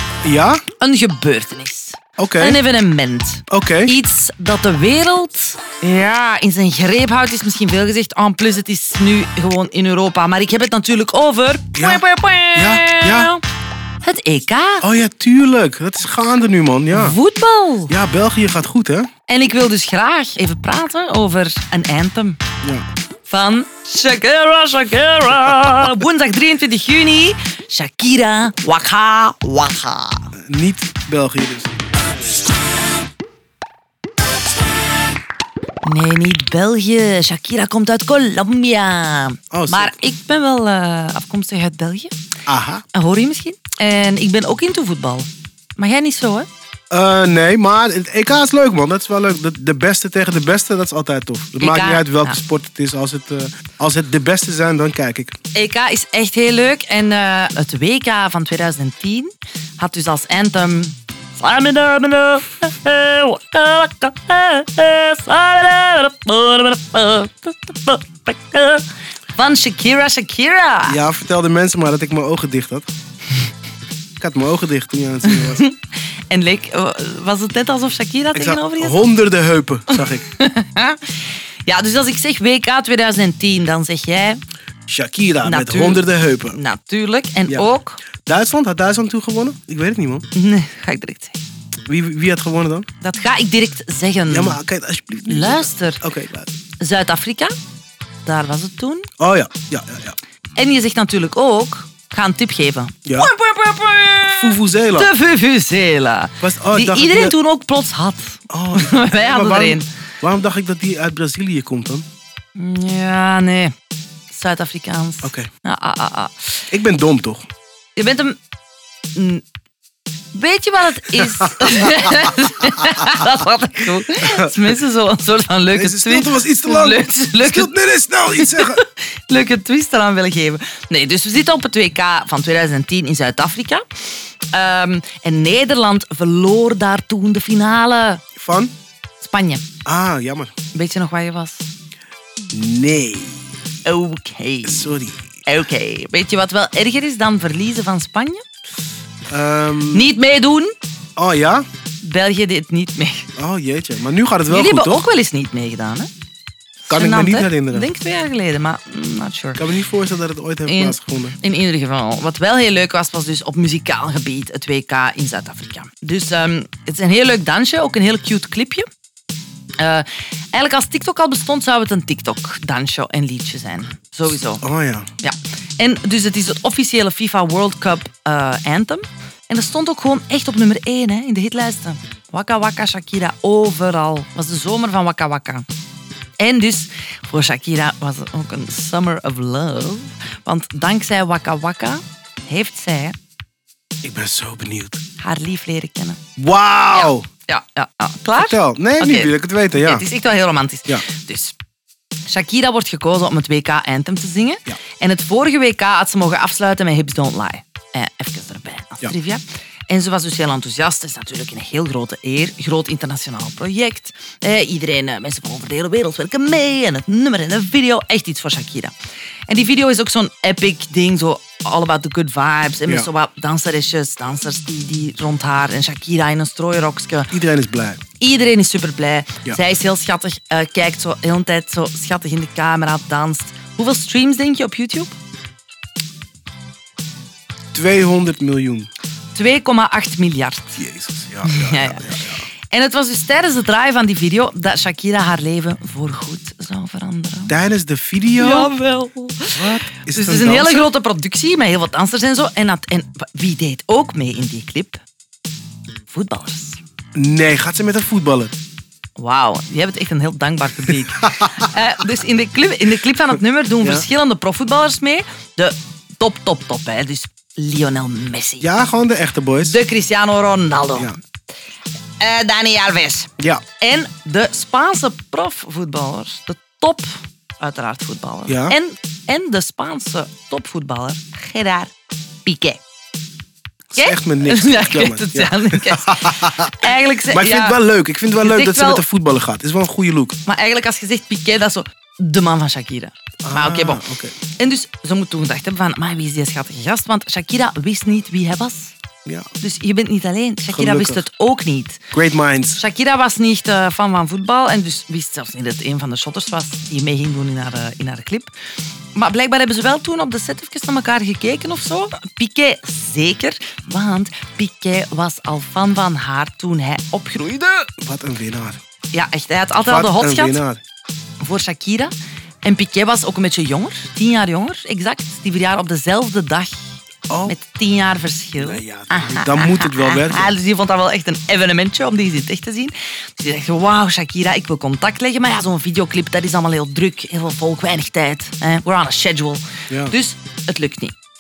Ja? Een gebeurtenis. Oké. Een evenement. Oké. Iets dat de wereld ja, in zijn greep houdt, is misschien veel gezegd. En plus, het is nu gewoon in Europa. Maar ik heb het natuurlijk over... Ja. Ja, ja. Het EK. Oh ja, tuurlijk. Dat is gaande nu, man. Ja. Voetbal. Ja, België gaat goed, hè? En ik wil dus graag even praten over een anthem. Ja. van Shakira, Shakira. Woensdag 23 juni, Shakira, waka, waka. Niet België dus. Nee, niet België. Shakira komt uit Colombia. Oh, maar shit. ik ben wel eh, afkomstig uit België. Aha. Hoor je misschien? En ik ben ook into voetbal. Maar jij niet zo, hè? Eh, nee, maar het EK is leuk, man. Dat is wel leuk. De, de beste tegen de beste, dat is altijd tof. Het EK, maakt niet uit welke ja. sport het is. Als het, eh, als het de beste zijn, dan kijk ik. EK E is echt heel leuk. En eh, het WK van 2010 had dus als anthem... eh, Van Shakira, Shakira. Ja, vertel de mensen maar dat ik mijn ogen dicht had. Ik had mijn ogen dicht toen je aan het zingen was. En leek, was het net alsof Shakira Ik tegenover je zag zat? honderden heupen, zag ik. Ja, dus als ik zeg WK 2010, dan zeg jij Shakira met Natuurlijk. Ah, honderden heupen. natuurlijk. En Ja. ook... Duitsland? Had Duitsland toen gewonnen? Ik weet het niet, man. Nee, ga ik direct zeggen. Wie, wie had gewonnen dan? Dat ga ik direct zeggen. Ja, maar kijk, alsjeblieft. niet. Luister. Oké, ik luister. Zuid-Afrika, daar was het toen. Oh ja, ja, ja. ja. En je zegt natuurlijk ook, ik ga een tip geven. ja. Vuvuzela. De Vuvuzela. Was- oh, ik die dacht dat iedereen die- toen ook plots had. Oh, ik dacht- Wij Ja, maar hadden er waarom- één. Waarom dacht ik dat die uit Brazilië komt dan? Ja, nee. Zuid-Afrikaans. Oké. Ah, ah, ah, ah. Ik ben dom, toch? Je bent hem... Mm. Weet je wat het is? dat was ik goed. Dat is mensen zo'n soort van leuke Deze twist. stilte was iets te lang. Leuke, leuke, Stilte, nee, nee, snel nou iets zeggen. leuke twist eraan willen geven. Nee, dus we zitten op het WK van 2010 in Zuid-Afrika. Ehm, en Nederland verloor daar toen de finale. Van? Spanje. Ah, jammer. Weet je nog waar je was? Nee. Oké. Sorry. Oké. Weet je wat wel erger is dan verliezen van Spanje? Ehm, Niet meedoen. oh ja? België deed niet mee. Oh jeetje. Maar nu gaat het wel Jullie goed, hebben toch? ook wel eens niet meegedaan, hè? Kan ik me Gênant, niet hè? herinneren. Ik denk twee jaar geleden, maar mm, not sure. Ik kan me niet voorstellen dat het ooit heeft In- plaatsgevonden. In ieder geval, wat wel heel leuk was, was dus op muzikaal gebied het WK in Zuid-Afrika. Dus ehm, het is een heel leuk dansje, ook een heel cute clipje. Eh, eigenlijk als TikTok al bestond, zou het een TikTok-dansje en liedje zijn. Sowieso. Oh ja. Ja. En dus het is het officiële FIFA World Cup eh, anthem. En dat stond ook gewoon echt op nummer 1 hè, in de hitlijsten. Waka Waka Shakira, overal. Het was de zomer van Waka Waka. En dus voor Shakira was het ook een summer of love. Want dankzij Waka Waka heeft zij Ik ben zo benieuwd. haar lief leren kennen. Wauw. Ja, ja, ja. klaar? Vertel. Nee, Oké. niet wil ik het weten, ja. Het is echt wel heel romantisch. Ja. Dus Shakira wordt gekozen om het WK Anthem te zingen. Ja. En het vorige WK had ze mogen afsluiten met Hips Don't Lie. Eh, even erbij als Ja. trivia. En ze was dus heel enthousiast. Het is natuurlijk een heel grote eer. Groot internationaal project. Eh, iedereen, eh, mensen van over de hele wereld werken mee. En het nummer en de video. Echt iets voor Shakira. En die video is ook zo'n epic ding. Zo all about the good vibes. En met Ja. zo wat danseresjes, dansers die, die rond haar. En Shakira in een strooirokje. Iedereen is blij. Iedereen is super blij. Ja. Zij is heel schattig, eh, kijkt zo de hele tijd zo schattig in de camera, danst. Hoeveel streams denk je op YouTube? 200 miljoen. 2,8 miljard. Jezus, ja. Ja, ja, ja. En het was dus tijdens het draaien van die video dat Shakira haar leven voorgoed zou veranderen. Tijdens de video? Jawel. Wat? Dus het is het een een danser? hele grote productie met heel wat dansers en zo. En, dat, en wie deed ook mee in die clip? Voetballers. Nee, gaat ze met een voetballer? Wauw, je hebt echt een heel dankbaar publiek. Eh, dus in de, clip, in de clip van het nummer doen Ja. verschillende profvoetballers mee. De top, top, top. Hè. Dus Lionel Messi. Ja, gewoon de echte boys. De Cristiano Ronaldo. Ja. Eh, Dani Alves. Ja. En de Spaanse profvoetballer. De top, uiteraard, voetballer. Ja. En, en de Spaanse topvoetballer, Gerard Piqué. is echt me niks. Ja, ik weet het, Jammer, ja. ja. ik weet het. Eigenlijk, ze- Maar ik vind ja. het wel leuk. Ik vind het wel Het leuk is dat ze wel- met een voetballer gaat. Het is wel een goede look. Maar eigenlijk als je zegt Piqué, dat is zo... de man van Shakira. maar oké, bon. Ah, oké. En dus ze moet toen gedacht hebben van, maar wie is die schattige gast? Want Shakira wist niet wie hij was. Ja. Dus je bent niet alleen. Shakira Gelukkig. wist het ook niet. Great minds. Shakira was niet echt eh, fan van voetbal en dus wist zelfs niet dat het een van de shotters was die mee ging doen in haar, eh, in haar clip. Maar blijkbaar hebben ze wel toen op de set even naar elkaar gekeken of zo. Piqué zeker, want Piqué was al fan van haar toen hij opgroeide. Wat een winnaar. Ja, echt. Hij had altijd Wat al de hot een gehad winnaar. voor Shakira. En Piqué was ook een beetje jonger, tien jaar jonger, exact. Die verjaar op dezelfde dag. Oh. Met tien jaar verschil. Nee, ja, dan- dan moet het wel werken. Ah, dus die vond dat wel echt een evenementje om die eens in het echt te zien. Dus die dacht, wauw Shakira, ik wil contact leggen. Maar ja, zo'n videoclip, dat is allemaal heel druk. Heel veel volk, weinig tijd. Hè. We're on a schedule. Ja. Dus het lukt niet.